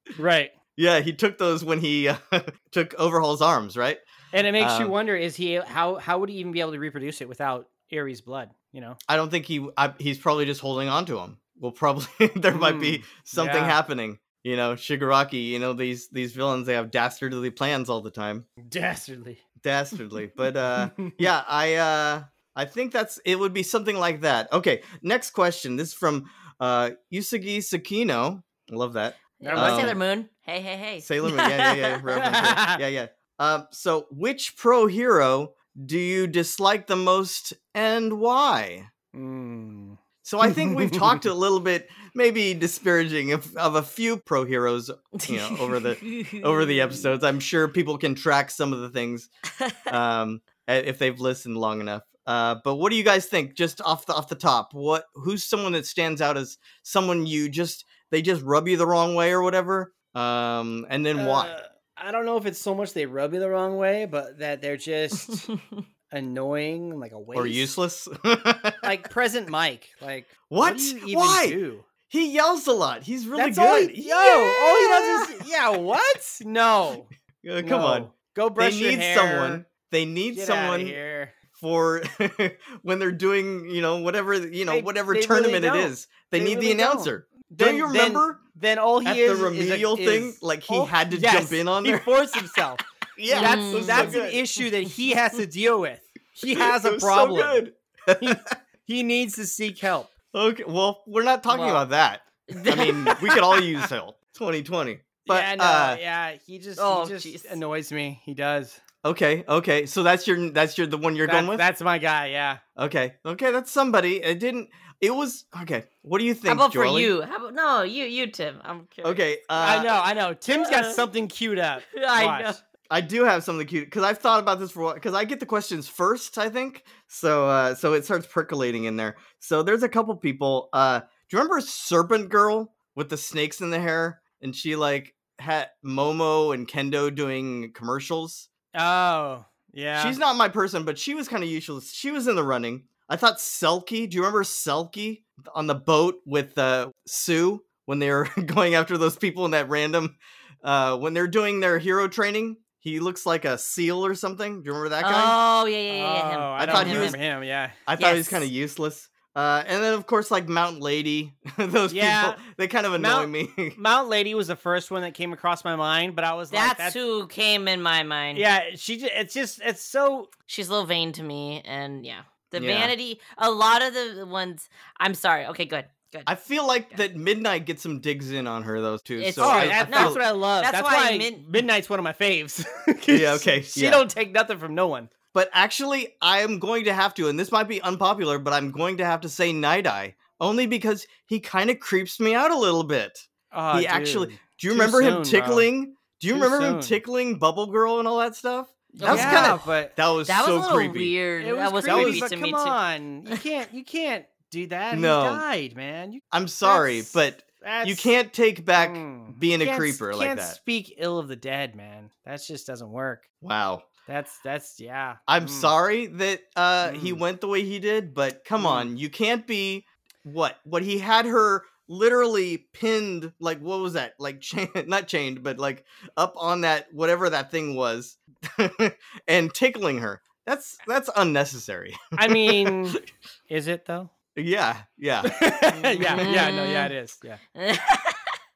Right. yeah he took those when he uh, took overhaul's arms right And it makes you Um, wonder: Is he how how would he even be able to reproduce it without Ares' blood? You know, i don't think he I, he's probably just holding on to him well probably there might be something yeah. happening you know shigaraki you know these these villains they have dastardly plans all the time dastardly. dastardly but uh yeah i uh i think that's it would be something like that okay next question this is from uh yusugi sakino I love that yeah Um, Sailor Moon. Hey, hey, hey. sailor moon yeah yeah yeah reference here. yeah yeah um so which pro hero do you dislike the most and why Mm. so i think we've talked a little bit maybe disparaging of, of a few pro heroes you know, over the over the episodes i'm sure people can track some of the things um, i- if they've listened long enough. Uh, but what do you guys think? Just off the off the top, what who's someone that stands out as someone you just they just rub you the wrong way or whatever? Um, and then why? Uh, I don't know if it's so much they rub you the wrong way, but that they're just annoying, like a waste. Or useless? Like present Mike. Like what? do you even Why? do? He yells a lot. He's really That's good. all. He, yo, all he does is yeah. What? No. Yeah. Uh, come on. no. Go brush they your need hair. someone. They need Get outta someone here. for when they're doing you know whatever you know They- whatever they really tournament it don't. is. They, They need really the don't. announcer. Don't you remember? Then, all he at is the remedial is a, thing, is- like he oh, had to yes, jump in on He there. forced himself. Yeah, That's- it was so That's an good. issue that he has to deal with. He has It a was problem. So good. He needs to seek help. Okay, well, we're not talking Well- about that. I mean, we could all use help. 2020. But yeah, no, uh, yeah, he just oh, he just jeez. annoys me. He does. okay, okay. So that's your that's your the one you're That- going with. That's my guy. Yeah. okay, okay. That's somebody. It didn't. It was okay. What do you How think, about for Joely? you? How about no, you, you, Tim. I'm curious. Okay, uh, I know. I know. Tim's got uh, something queued up. I Watch. know. I do have something cute because I've thought about this for a while because I get the questions first, I think. So uh so it starts percolating in there. So there's a couple people. Uh do you remember Serpent Girl with the snakes in the hair? And she like had Momo and Kendo doing commercials. Oh, yeah. She's not my person, but she was kind of useless. She was in the running. I thought Selkie. Do you remember Selkie on the boat with uh Sue when they were going after those people in that random uh when they're doing their hero training? He looks like a seal or something. Do you remember that guy? Oh yeah, yeah, yeah. yeah, him. Oh, I, I don't thought thought he remember was- him. Yeah. I thought he was yes. kind of useless. Uh, and then of course like Mount Lady, those Yeah. people they kind of annoy Mount- me. Mount Lady was the first one that came across my mind, but I was That's, like, that's who came in my mind. yeah, she. ju- It's just, it's so. she's a little vain to me, and yeah, the Yeah. vanity. A lot of the ones. I'm sorry. Okay, good, good. I feel like that Midnight gets some digs in on her though too. It's- so oh, I, I that- feel- that's what I love. that's That's, why why, Mid- Midnight's one of my faves. Yeah, okay, She yeah. don't take nothing from no one. But actually, I am going to have to, and this might be unpopular, but I'm going to have to say Night Eye only because he kind of creeps me out a little bit. Oh, He actually- Do you Too remember him soon, bro. tickling? Do you Too remember him soon. tickling Bubble Girl and all that stuff? That was Yeah. kinda- but That was that was so a little creepy. weird. it was that was creepy, creepy but to come me too. on, you can't, you can't do that. No. He died, man. You, I'm sorry, That's- but that's, you can't take back mm. being a Can't s- creeper like can't that. Speak ill of the dead, man. That just doesn't work. Wow. That's that's yeah. I'm Mm. sorry that uh he Mm. went the way he did, but come Mm. on, you can't be what what he had her literally pinned like what was that? Like chain not chained, but like up on that whatever that thing was and tickling her. That's that's unnecessary. I mean, is it though? yeah, yeah. yeah, yeah, no, yeah, it is. Yeah.